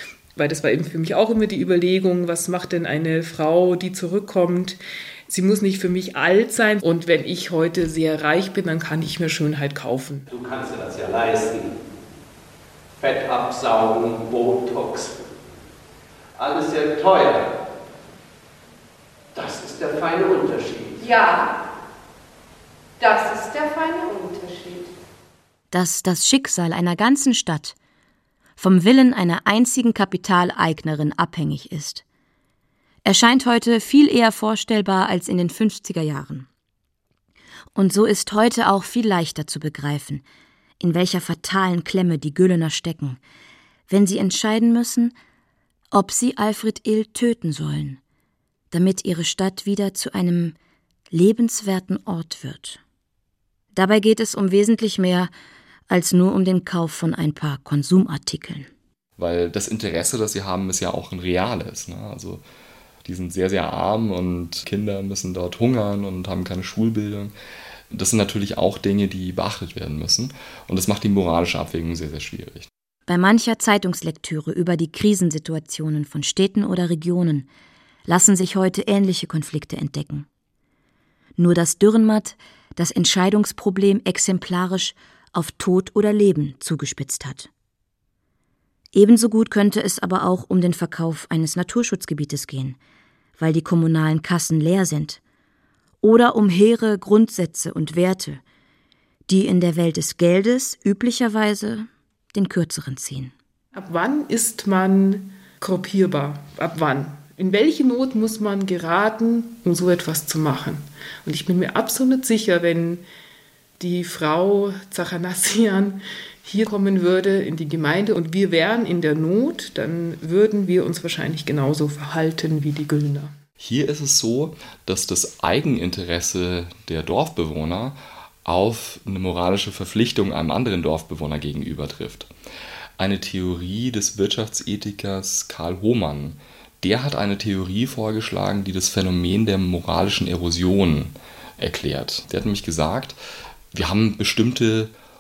weil das war eben für mich auch immer die Überlegung, was macht denn eine Frau, die zurückkommt? Sie muss nicht für mich alt sein und wenn ich heute sehr reich bin, dann kann ich mir Schönheit kaufen. Du kannst dir das ja leisten. Fett absaugen, Botox, alles sehr teuer. Das ist der feine Unterschied. Ja, das ist der feine Unterschied. Dass das Schicksal einer ganzen Stadt vom Willen einer einzigen Kapitaleignerin abhängig ist, erscheint heute viel eher vorstellbar als in den 50er Jahren. Und so ist heute auch viel leichter zu begreifen, in welcher fatalen Klemme die Güllener stecken, wenn sie entscheiden müssen, ob sie Alfred Ill töten sollen, damit ihre Stadt wieder zu einem lebenswerten Ort wird. Dabei geht es um wesentlich mehr als nur um den Kauf von ein paar Konsumartikeln. Weil das Interesse, das sie haben, ist ja auch ein reales. Ne? Also die sind sehr, sehr arm und Kinder müssen dort hungern und haben keine Schulbildung. Das sind natürlich auch Dinge, die beachtet werden müssen. Und das macht die moralische Abwägung sehr, sehr schwierig. Bei mancher Zeitungslektüre über die Krisensituationen von Städten oder Regionen lassen sich heute ähnliche Konflikte entdecken. Nur dass Dürrenmatt das Entscheidungsproblem exemplarisch auf Tod oder Leben zugespitzt hat. Ebenso gut könnte es aber auch um den Verkauf eines Naturschutzgebietes gehen, weil die kommunalen Kassen leer sind, oder um hehre Grundsätze und Werte, die in der Welt des Geldes üblicherweise den kürzeren ziehen. Ab wann ist man gruppierbar? Ab wann? In welche Not muss man geraten, um so etwas zu machen? Und ich bin mir absolut sicher, wenn die Frau Zachanassian hier kommen würde in die Gemeinde und wir wären in der Not, dann würden wir uns wahrscheinlich genauso verhalten wie die Güllner. Hier ist es so, dass das Eigeninteresse der Dorfbewohner auf eine moralische Verpflichtung einem anderen Dorfbewohner gegenüber trifft. Eine Theorie des Wirtschaftsethikers Karl Hohmann, der hat eine Theorie vorgeschlagen, die das Phänomen der moralischen Erosion erklärt. Der hat nämlich gesagt, wir haben bestimmte